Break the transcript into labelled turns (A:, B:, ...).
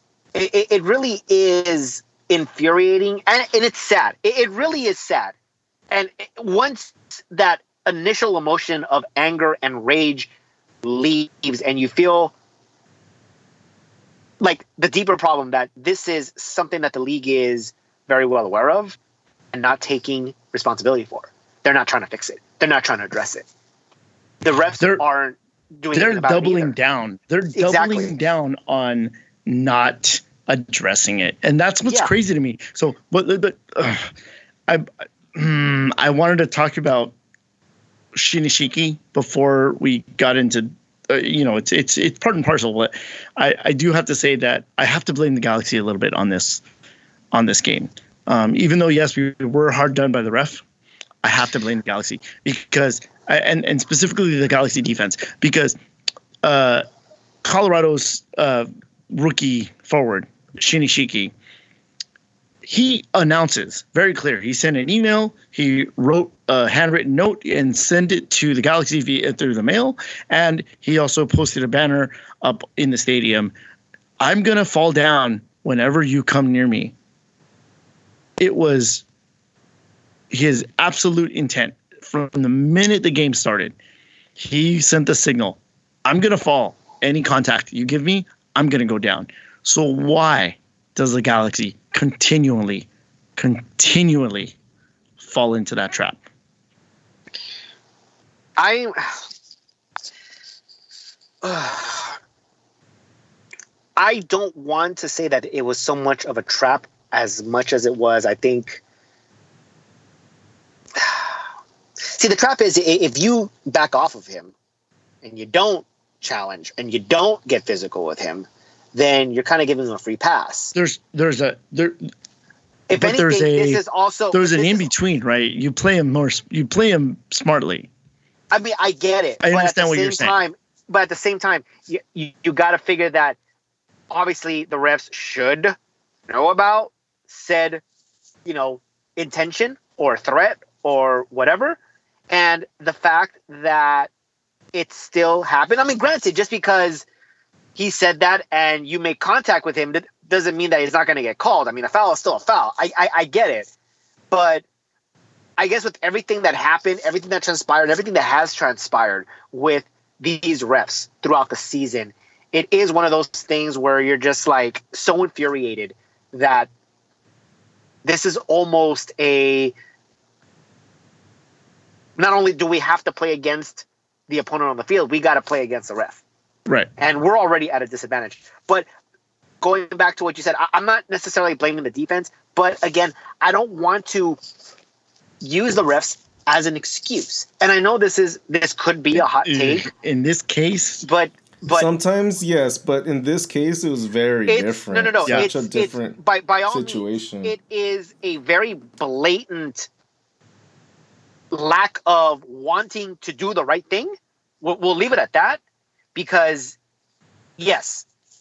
A: it, it- it really is infuriating, and, and it's sad. It, it really is sad. And it- once that initial emotion of anger and rage leaves, and you feel like the deeper problem that this is something that the league is very well aware of and not taking responsibility for. They're not trying to fix it. They're not trying to address it. The refs
B: They're-
A: aren't doing
B: They're
A: anything about it
B: doubling down. They're
A: Exactly.
B: doubling down on not addressing it, and that's what's
A: Yeah.
B: crazy to me. So, but but uh, I mm, I wanted to talk about Shinyashiki before we got into. Uh, you know, it's it's it's part and parcel. But I I do have to say that I have to blame the Galaxy a little bit on this on this game. Um, even though yes, we were hard done by the ref, I have to blame the Galaxy because and and specifically the Galaxy defense because uh, Colorado's uh, rookie forward Shinyashiki he announces very clear. He sent an email. He wrote a handwritten note and sent it to the Galaxy via through the mail. And he also posted a banner up in the stadium. I'm gonna fall down whenever you come near me. It was his absolute intent from the minute the game started. He sent the signal. I'm gonna fall. Any contact you give me, I'm gonna go down. So why does the Galaxy continually, continually fall into that trap?
A: I. I don't want to say that it was so much of a trap as much as it was. I think. See, the trap is if you back off of him and you don't challenge and you don't get physical with him, then you're kind of giving them a free pass.
B: There's there's a there
A: If
B: But
A: anything,
B: there's a-
A: this is also
B: there's an in between, right? You play him more. You play him smartly.
A: I mean, I get it.
B: I understand
A: the
B: what you're saying.
A: Time, but at the same time, you, you, you got to figure that obviously the refs should know about said, you know, intention or threat or whatever. And the fact that it still happened. I mean, granted, just because he said that and you make contact with him, that doesn't mean that he's not going to get called. I mean, a foul is still a foul. I, I, I get it. But I guess with everything that happened, everything that transpired, everything that has transpired with these refs throughout the season, it is one of those things where you're just like so infuriated that this is almost a not only do we have to play against the opponent on the field, we got to play against the ref
B: Right.
A: and we're already at a disadvantage. But going back to what you said, I, I'm not necessarily blaming the defense, but again, I don't want to use the refs as an excuse. And I know this is this could be a hot take,
B: In this case,
A: but but
C: Sometimes yes, but in this case it was very
A: it's
C: different.
A: no no no.
C: Such
A: It's,
C: a
A: it's by by all
C: situation.
A: means, it is a very blatant lack of wanting to do the right thing. We'll, we'll leave it at that because yes,